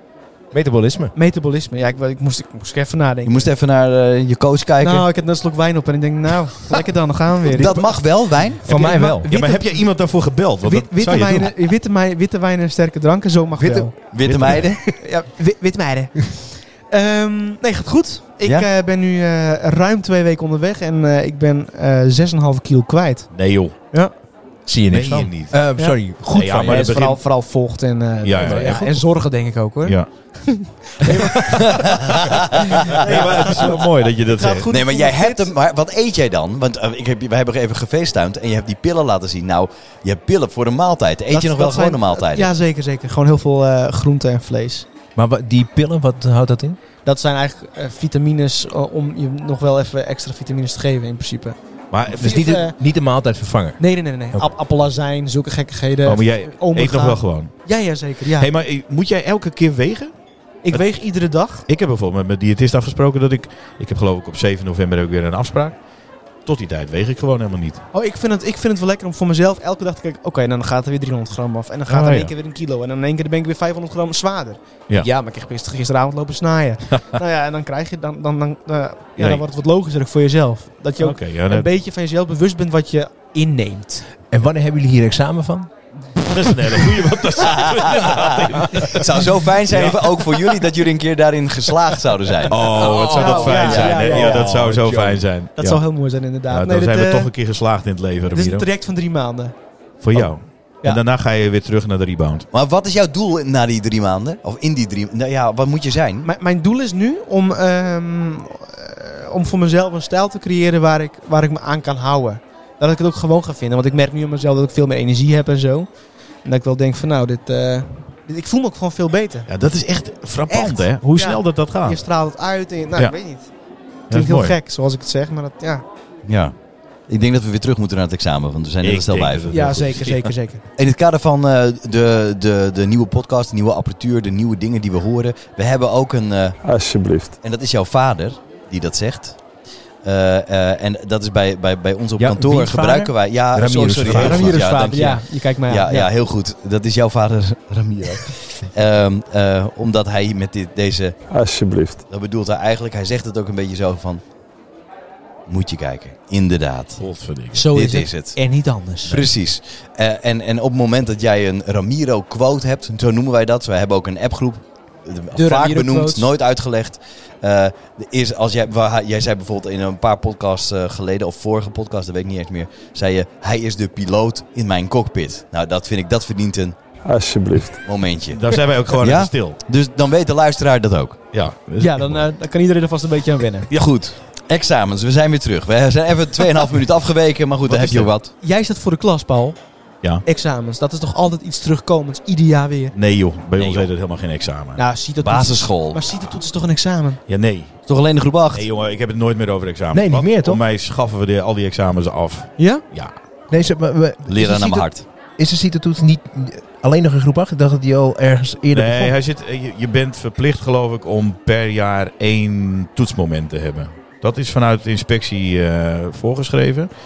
Metabolisme. metabolisme. Ja, ik, ik, moest, ik moest er even Je nadenken. moest even naar eh, je coach kijken. Nou, ik heb net een slok wijn op en ik denk, nou, lekker dan, dan gaan we weer. dat mag wel, wijn. Van je- mij maar- wel. Ja, maar heb jij iemand daarvoor gebeld? Want Wit- dat zou witte, je doen. wijnen, witte, mei- witte wijn en sterke dranken, zo mag Witte, wel. witte meiden. Ja, wi- witte meiden. Ehm, nee, gaat goed. Ik Ja? eh, ben nu eh, ruim twee weken onderweg en eh, ik ben eh 6,5 kilo kwijt. Nee joh, Zie je nee niks je van. niet. Eh, sorry, goed Nee, ja, van maar je. dat Ja, dus begin- vooral, vooral vocht en, eh, Ja, ja, ja. ja, en zorgen denk ik ook hoor. Ja. Ah, nee, maar het is wel mooi dat je dat Gaat zegt. goed, nee, maar ik jij voel me hebt hem. Maar wat eet jij dan? Want eh, ik heb, je- wij hebben even gefeestuind en je hebt die pillen laten zien. Nou, je hebt pillen voor de maaltijd. Eet Dat- je nog wel dat gewone zijn- maaltijden? Ja, zeker, zeker. Gewoon heel veel eh groente en vlees. Maar wa- die pillen, wat houdt dat in? Dat zijn eigenlijk eh, vitamines eh, om je nog wel even extra vitamines te geven in principe. Maar, Dus niet de, eh, niet de maaltijd vervangen. Nee, nee, nee. nee. Oké. Ap- appelazijn, zulke gekkigheden. oh, maar jij omega. eet nog wel gewoon. Ja, ja, zeker. Ja. Hey, maar eh, moet jij elke keer wegen? ik weeg iedere dag. Ik heb bijvoorbeeld met mijn diëtist afgesproken dat ik... Ik heb geloof ik op 7 november heb ik weer een afspraak. Tot die tijd weeg ik gewoon helemaal niet. Oh, ik vind, het, ik vind het wel lekker om voor mezelf elke dag te kijken. Oké, nou, dan gaat er weer 300 gram af. En dan gaat Oh, er in ja. één keer weer een kilo. En dan in één keer ben ik weer 500 gram zwaarder. Ja. maar ik heb gister- gisteravond lopen snaaien. nou ja, en dan krijg je... Dan, dan, dan, eh, ja, Nee. dan wordt het wat logischer ook voor jezelf. Dat je Oké, ook ja, een dat, beetje van jezelf bewust bent wat je inneemt. En wanneer hebben jullie hier examen van? dat is een hele goeie, want daar zaten we inderdaad in. Het zou zo fijn zijn, voor- ook voor jullie, dat jullie een keer daarin geslaagd zouden zijn. Oh, wat zou dat Oh, fijn ja, zijn. ja, hè? ja, Ja, ja. dat zou zo fijn zijn. Dat ja. zou heel mooi zijn inderdaad. Ja, dan Nee, dit, zijn we eh, toch een keer geslaagd in het leven, Dit is een Ramiro. traject van drie maanden. Voor jou. Ja. En daarna ga je weer terug naar de rebound. Maar wat is jouw doel na die drie maanden? Of in die drie Nou ja, wat moet je zijn? M- mijn doel is nu om, ehm, eh, om voor mezelf een stijl te creëren waar ik, waar ik me aan kan houden. Dat ik het ook gewoon ga vinden. Want ik merk nu aan mezelf dat ik veel meer energie heb en zo. En dat ik wel denk van nou, dit, eh, dit- ik voel me ook gewoon veel beter. Ja, dat is echt frappant, Echt? hè? Hoe Ja. snel dat dat gaat. Je straalt het uit en je- nou, Ah. Ja. ik weet niet. Het dat is klinkt heel mooi. gek zoals ik het zeg, maar dat, ja. Ja. Ik denk dat we weer terug moeten naar het examen, want we zijn Ik heel snel denk bij. dat het Ja, heel goed zeker, is. zeker, zeker. In het kader van eh, de, de, de nieuwe podcast, de nieuwe apparatuur, de nieuwe dingen die we horen. We hebben ook een, eh, Alsjeblieft. en dat is jouw vader die dat zegt. Eh, eh, en dat is bij, bij, bij ons op Ja, kantoor wiens gebruiken wij. Ja, Ramirez' sorry, sorry, vader. heel goed. Ramirez ja, dank vader, je. ja, je kijkt mij aan. Ja, ja, heel goed. Dat is jouw vader, Ramiro. Ehm, eh, omdat hij met dit, deze. Alsjeblieft. Dat bedoelt hij eigenlijk. Hij zegt het ook een beetje zo van. Moet je kijken. Inderdaad. Godverdikke. Zo dit is het. is het. En niet anders. Precies. Eh, en, en op het moment dat jij een Ramiro-quote hebt, zo noemen wij dat. Wij hebben ook een appgroep. eh, Vaak Ramiro benoemd, quotes. nooit uitgelegd. Eh, is als jij, waar- jij zei bijvoorbeeld in een paar podcasts eh, geleden, of vorige podcast, dat weet ik niet echt meer. Zei je, hij is de piloot in mijn cockpit. Nou, dat vind ik, dat verdient een Alsjeblieft. momentje. Daar zijn wij ook gewoon Ja? even stil. Dus dan weet de luisteraar dat ook. Ja, Ja, dan, eh, dan kan iedereen er vast een beetje aan wennen. Ja, goed. Examens, we zijn weer terug. We zijn even 2,5 minuten afgeweken, maar goed, dan Wat heb is je ook dit? wat. Jij staat voor de klas, Paul. Ja. Examens, dat is toch altijd iets terugkomends, ieder jaar weer. Nee joh, bij Nee, ons joh. heet het helemaal geen examen. Nou, ziet dat Basisschool. Maar ziet de toets is toch een examen? Ja, nee. Is toch alleen de groep 8? Nee jongen, ik heb het nooit meer over examen. Nee, niet Wat? meer, toch? Voor mij schaffen we de, al die examens af. Ja? Ja. Nee, ze, maar we- dus je Leraar naar ziet mijn het- hart. Is de CITO-toets niet alleen nog in groep 8? Ik dacht dat die al ergens eerder Nee, begon. hij zit, eh, je, je bent verplicht geloof ik om per jaar één toetsmoment te hebben. Dat is vanuit de inspectie eh, voorgeschreven.